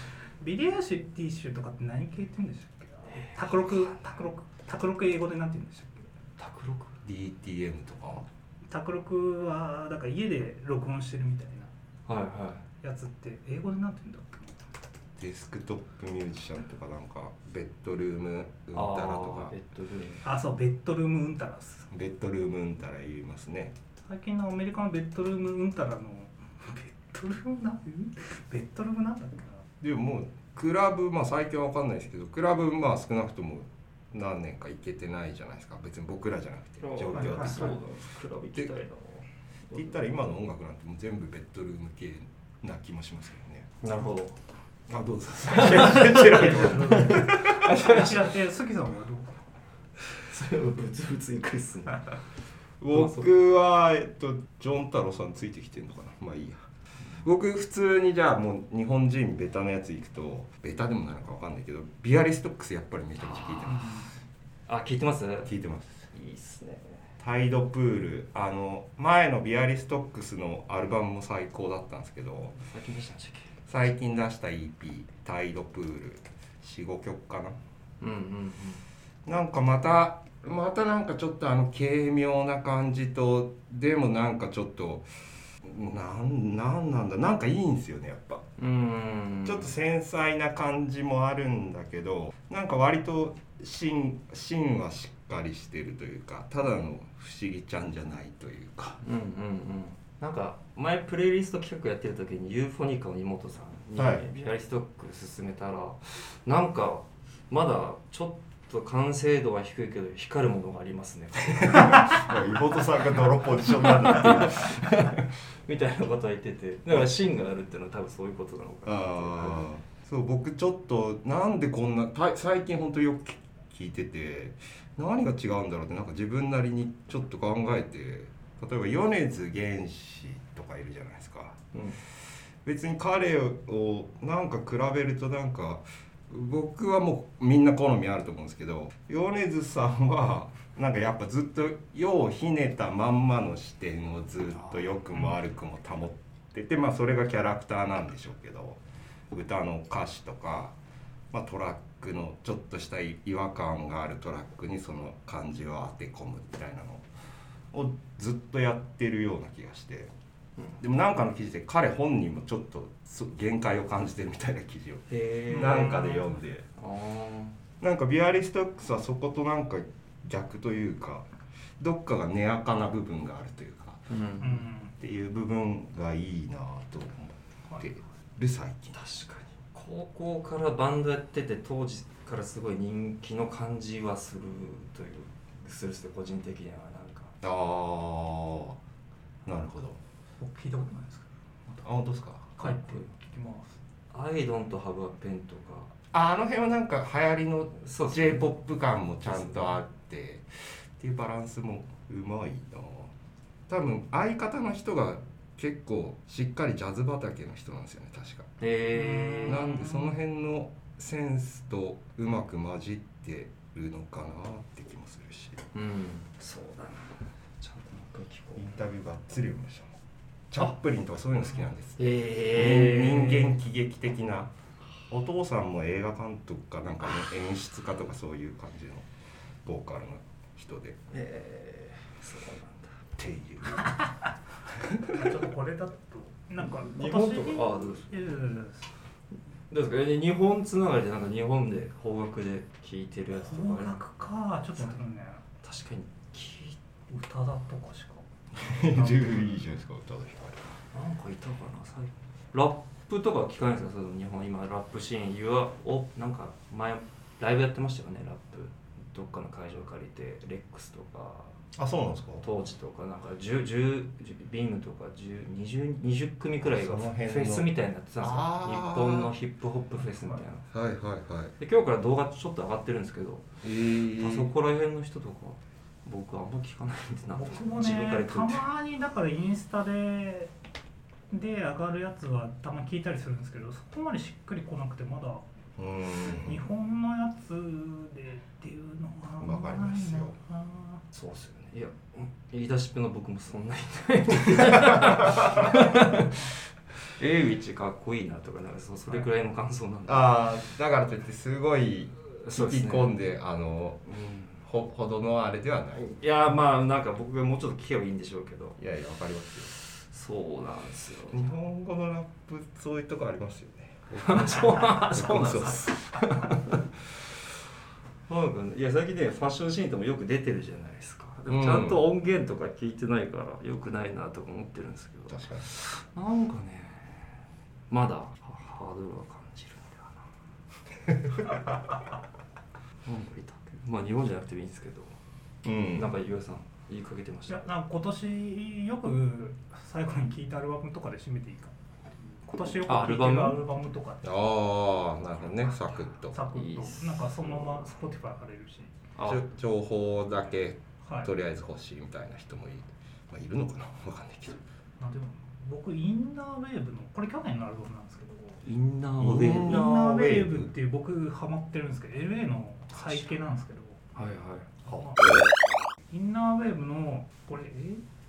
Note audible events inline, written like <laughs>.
ビリー・アイリッシュとかって何系って言うんでしたっけ卓六卓六卓六英語でなんて言うんでしたっけタクロク DTM とか卓六はだから家で録音してるみたいはいはなやつって英語でなんて言うんだっけデスクトップミュージシャンとかなんかベッドルームうんいたらとかベッドルームあそうベッドルームウンタラっすベッドルームうんたら言いますね最近のアメリカのベッドルームうんたらの <laughs> ベッドルームなんベッドルームなんだっけなでももうクラブまあ最近は分かんないですけどクラブまあ少なくとも何年か行けてないじゃないですか別に僕らじゃなくて状況は的いにそうだなクラブ行きたいなってって言ったら今の音楽なんてもう全部ベッドルーム系な気もしますけどねなるほどあどうぞちらりとだって杉さんはどうそれはブツブツいくっすね僕はえっとジョン太郎さんついてきてんのかなまあいいや僕普通にじゃあもう日本人ベタなやつ行くとベタでもなのか分かんないけどビアリストックスやっぱりめちゃくちゃ聞いてま <laughs> あ聞いてますす聞いてますいいっすねタイドプールあの前のビアリストックスのアルバムも最高だったんですけど先でしたっけ最近出した EP「タイドプール」45曲かなうんうんうんなんかまたまたなんかちょっとあの軽妙な感じとでもなんかちょっとなんなんなんだなんかいいんですよねやっぱ、うーんちょっと繊細な感じもあるんだけどなんか割と芯芯はしっかりしてるというかただの不思議ちゃんじゃないという <laughs> かうんうんうんなんか前プレイリスト企画やってる時にユーフォニカの妹さんにはいビアリストック勧めたら、なんかまだちょっと完成度は低いけど光るものがありますね <laughs> 妹さんが泥ポジションなんだっていうみたいなことは言っててだから芯があるっていうのは多分そういうことなのかなあーそう僕ちょっとなんでこんなた最近本当によく聞いてて何が違うんだろうってなんか自分なりにちょっと考えて例えば米津玄師とかいるじゃないですかうん別に彼をなんか比べるとなんか僕はもうみんな好みあると思うんですけど米津さんはなんかやっぱずっと世をひねたまんまの視点をずっと良くも悪くも保っててまあそれがキャラクターなんでしょうけど歌の歌詞とか、まあ、トラックのちょっとした違和感があるトラックにその感じを当て込むみたいなのをずっとやってるような気がして。でもなんかの記事で彼本人もちょっとそ限界を感じてるみたいな記事をへー <laughs> なんかで読んであーなんかビアリストックスはそことなんか逆というかどっかが根垢な部分があるというかうん、うんっていう部分がいいなと思ってる最近確かに高校からバンドやってて当時からすごい人気の感じはするというするっすね個人的にはなんかああなるほど僕聞いたことないですけあ本当ですかど帰って聞きますアイドンとハブアペンとかああの辺はなんか流行りのそうっすね j p o p 感もちゃんとあってっていうバランスもうまいな多分相方の人が結構しっかりジャズ畑の人なんですよね確かへえーなんでその辺のセンスとうまく混じってるのかなって気もするしうんそうだなちゃんともう一回聞こイうンタビューがっつり読みましたもんチャップリンとかそういうの好きなんですへえ人間喜劇的なお父さんも映画監督かなんかね演出家とかそういう感じのボーカルの人でっえー、そうなんだていうちょっとこれだとなんか <laughs> 日今本年とかあどうぞいやいやいやいやどうですかえ日本つながりでなんか日本で邦楽で聴いてるやつと邦かなんか楽かちょっと待ってね確かに聞い歌だとかしか <laughs> <laughs> 十分いいじゃないですか歌うなんかいたかな最後ラップとか聞かないですかその日本今ラップシーン You are- おなんか前ライブやってましたよねラップどっかの会場借りてレックスとかあそうなんですか当時とかなんか10 10ビームとか10 20, 20組くらいがそフの辺のェスみたいになってたんですよ日あー本のヒップホップフェスみたいなはいはいはいで今日から動画ちょっと上がってるんですけど、えあそこら辺の人とか僕あんま聞かないんでな僕も自分からね言っとたいてまにだからインスタでで上がるやつはたまに聞いたりするんですけどそこまでしっくりこなくてまだう日ん本のやつでっていうのはわかりますよないなそうっすよねいや言い出しっぺの僕もそんなにないエイウィッチかっこいいなとかなんか <laughs> そうそれくらいの感想なんだ、ああだからといってすごいそ引うきですね込んであのうほほどのあれではないんいやまあなんか僕がもうちょっと聞けばいいんでしょうけどいやいやわかりますそうなんですよよ日本語のラップそういうとこありますよねそうなそうなんそでうすなんかねいや最近ねファッションシーンともよく出てるじゃないですかでうもんちゃんと音源とか聞いてないからよくないなとか思ってるんですけど、確かになんかねまだハードルは感じるんだよななんかいたっけまあ日本じゃなくてもいいんですけど、うんなんかゆうやさん言いかけてましいたやなんか今年よく最後に聴いたアルバムとかで締めていいか今年よくあア聴ルいバてムるアルバムとかああなるほどねサクッとサクいいッとっすなんかそのまま Spotify 貼れるしあじょ情報だけはいとりあえず欲しいみたいな人もい,、まあ、いるのかなわかんないけどあでも僕インナーウェーブのこれ去年のアルバムなんですけどインナーウェーインブナナーーウウェェーーブブっていう僕ハマってるんですけど LA の背景なんですけどはいはいまあインナーウェーブのこれえ